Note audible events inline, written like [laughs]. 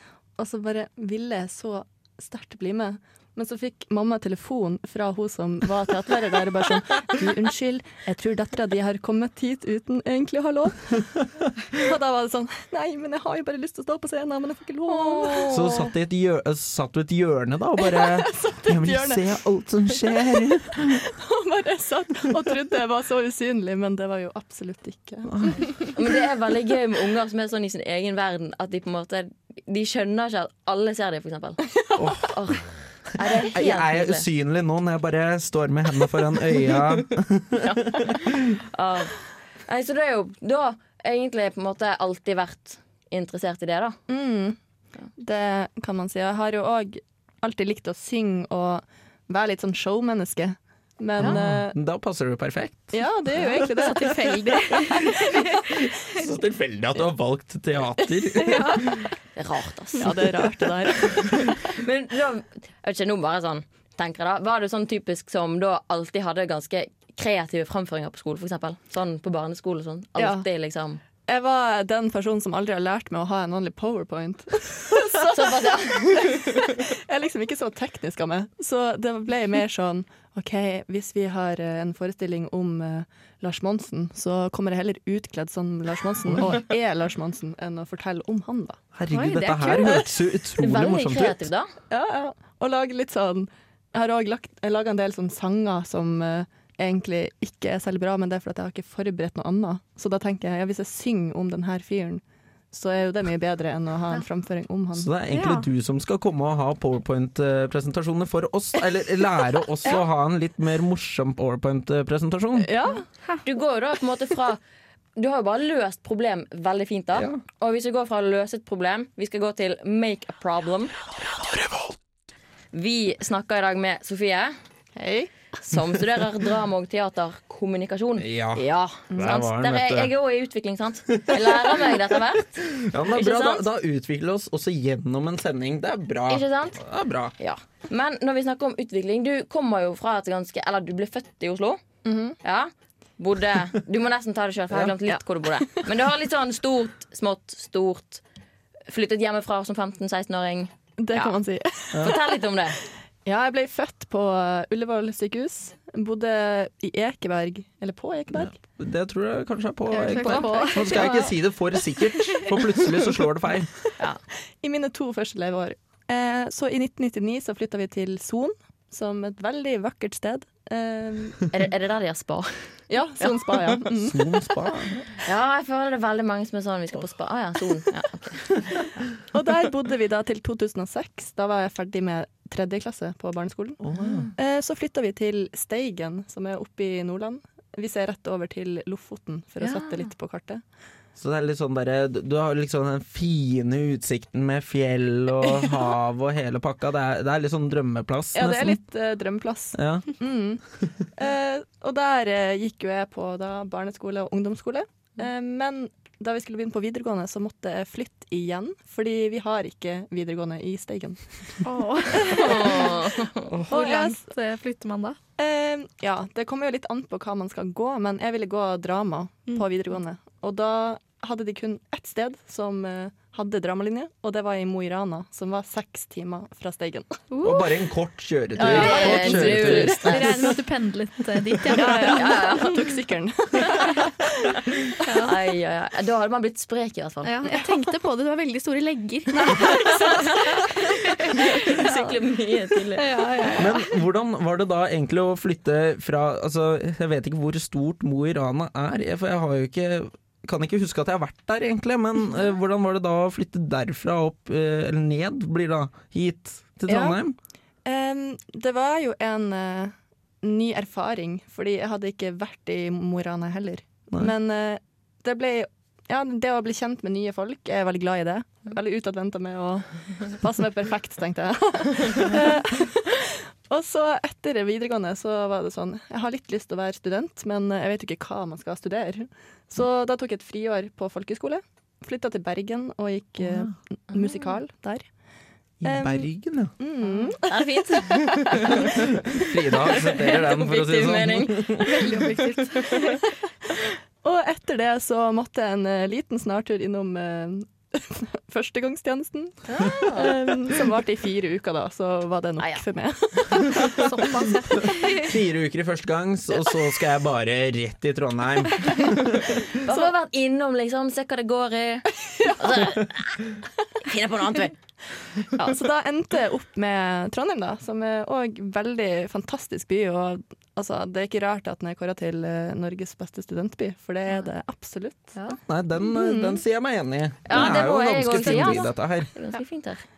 og så bare ville jeg så sterkt bli med. Men så fikk mamma telefon fra hun som var teaterlærer der, og bare sånn Du, unnskyld, jeg tror dattera di har kommet hit uten egentlig å ha lov. Og da var det sånn Nei, men jeg har jo bare lyst til å stå på scenen, men jeg får ikke lov. Så satt du i et, hjø satt du i et hjørne da og bare [laughs] Jeg vil hjørne. se alt som skjer! Og bare satt og trodde jeg var så usynlig, men det var jo absolutt ikke. Men det er veldig gøy med unger som er sånn i sin egen verden, at de på en måte De skjønner ikke at alle ser dem, for eksempel. [laughs] Åh. Nei, det er [laughs] Jeg helt er nydelig. usynlig nå når jeg bare står med hendene foran øya. Ja. Nei, Så det er jo da egentlig på en måte alltid vært interessert i det, da. Mm. Det kan man si. Jeg har jo òg alltid likt å synge og være litt sånn showmenneske. Men eh, Da passer du perfekt. ja, det er jo egentlig det. Så tilfeldig. Så tilfeldig at du har valgt teater. Det er Rart, ass. Ja, det er rart det der. Men da, jeg vet ikke, nå bare sånn tenker jeg da Var du sånn typisk som da alltid hadde ganske kreative framføringer på skolen, for eksempel? Sånn på barneskole og sånn. Ja. Alltid liksom Jeg var den personen som aldri har lært meg å ha en vanlig powerpoint. Såpass, ja. Jeg er liksom ikke så teknisk av meg, så det ble mer sånn OK, hvis vi har eh, en forestilling om eh, Lars Monsen, så kommer jeg heller utkledd som Lars Monsen, og er Lars Monsen, enn å fortelle om han, da. Herregud, Oi, det er dette her hørtes jo utrolig Veldig morsomt ut. kreativ, da. Ja, ja. Og lage litt sånn Jeg har òg laga en del sånne sanger som eh, egentlig ikke er særlig bra, men det er fordi at jeg har ikke forberedt noe annet. Så da tenker jeg ja, hvis jeg synger om den her fyren, så er jo det mye bedre enn å ha en framføring om han. Så det er egentlig du som skal komme og ha powerpoint-presentasjoner for oss, eller lære oss å ha en litt mer morsom powerpoint-presentasjon. Ja, Du går jo da på en måte fra Du har jo bare løst problem veldig fint, da. Ja. Og hvis vi går fra å løse et problem, vi skal gå til make a problem. Vi snakker i dag med Sofie, hei. som studerer drama og teaterkommunikasjon. Ja. ja Ah. Der sant? var den, Der vet er, du. jeg er òg i utvikling, sant? Jeg lærer meg dette [laughs] hvert. Ja, men det er Ikke bra. Da, sant? da utvikler vi oss også gjennom en sending. Det er bra. Ikke sant? Det er bra. Ja. Men når vi snakker om utvikling Du kommer jo fra et ganske Eller du ble født i Oslo. Ja. Bodde Du må nesten ta det sjøl, for jeg har glemt litt hvor du bodde. Men du har litt sånn stort, smått, stort. Flyttet hjemmefra som 15-16-åring. Det Ja. kan man si. [laughs] Fortell litt om det. Ja, jeg ble født på eh, Ullevål sykehus. Bodde i Ekeberg, eller på Ekeberg. Det tror jeg kanskje er på. Jeg tror Ekberg. jeg På- Nå skal jeg ikke si det for sikkert, for plutselig så slår det feil. I mine to første leveår. Eh, så i 1999 så flytta vi til Son, som et veldig vakkert sted. Eh, [laughs] Er det, er det der de har spa? ja, Son spa, ja. Mm. Zoom spa. Ja, jeg føler det er veldig mange som er sånn Vi skal på spa. Ah, ja, solen. Ja, ok. Og der bodde vi da til 2006. Da var jeg ferdig med tredje klasse på barneskolen. Eh, så flytta vi til Steigen, som er oppe i Nordland. Vi ser rett over til Lofoten, for å Ja. sette litt på kartet. Så det er litt sånn derre Du har liksom den fine utsikten med fjell [laughs] og hav og hele pakka. Det er, det er litt sånn drømmeplass, Ja, det er nesten. litt eh, drømmeplass. Ja. Mm. Eh, og der eh, gikk jo jeg på da, barneskole og ungdomsskole. Mm. Eh, men da vi skulle begynne på videregående, så måtte jeg flytte igjen, fordi vi har ikke videregående i Steigen. Åh, Åh. Og Hvor jeg- langt eh, flytter man da? Eh, Mm. ja, det kommer jo litt an på hva man skal gå, men jeg ville gå drama på videregående. Og da hadde de kun ett sted som eh, hadde dramalinje, og det var i Mo i Rana, som var seks timer fra Steigen. Og bare en kort kjøretur. Ja, ja, ja, kort ja, kjøretur. ja. Jeg regner med at du pendlet eh, dit, ja. [laughs] Tok sykkelen. Ai, ai, ai. Da hadde man blitt sprek, i hvert [laughs] fall. Ja, jeg tenkte på det, du har veldig store legger. [laughs] Sykle mye tidlig. Men hvordan var det da egentlig å flytte fra Altså, jeg vet ikke hvor stort Mo i Rana er, jeg- for jeg har jo ikke kan ikke huske at jeg har vært der, egentlig, men eh, hvordan var det da å flytte derfra opp, eh, eller ned, blir det da, hit til Ja. Trondheim? Em, det var jo en eh, ny erfaring, fordi jeg hadde ikke vært i Mo i Rana heller. Nei. Men eh, det ble ja, det å bli kjent med nye folk, jeg er veldig glad i det. Veldig utadvendta med å passe meg perfekt, tenkte jeg. [laughs] og så etter videregående så var det sånn Jeg har litt lyst til å være student, men jeg vet jo ikke hva man skal studere. Så da tok jeg et friår på folkehøyskole. Flytta til Bergen og gikk eh, musikal der. I Em, Bergen, ja. Mm. Det er fint. Frida aksepterer den, for å si Objektiv det sånn. mening. Veldig objektivt. Og etter det så måtte jeg en eh, liten snartur innom eh, [laughs] førstegangstjenesten. Em, som varte i fire uker, da, så var det nok Ah, ja. for meg. [laughs] Såpass. Fire uker i første gangs, og så skal jeg bare rett til Trondheim. Bare for å ha vært innom, liksom. Se hva det går [laughs] i. Altså, Og så [laughs] finne på noe annet. vel. Ja, så da endte jeg opp med Trondheim, da, som er òg veldig fantastisk by. Og altså, det er ikke rart at den er kåra til eh, Norges beste studentby, for det er det absolutt. Ja, Nei, den, den sier jeg meg enig i. Mm. Ja, det det er jo må en jeg ganske også si, fin by, altså. dette her. det er ganske fint her.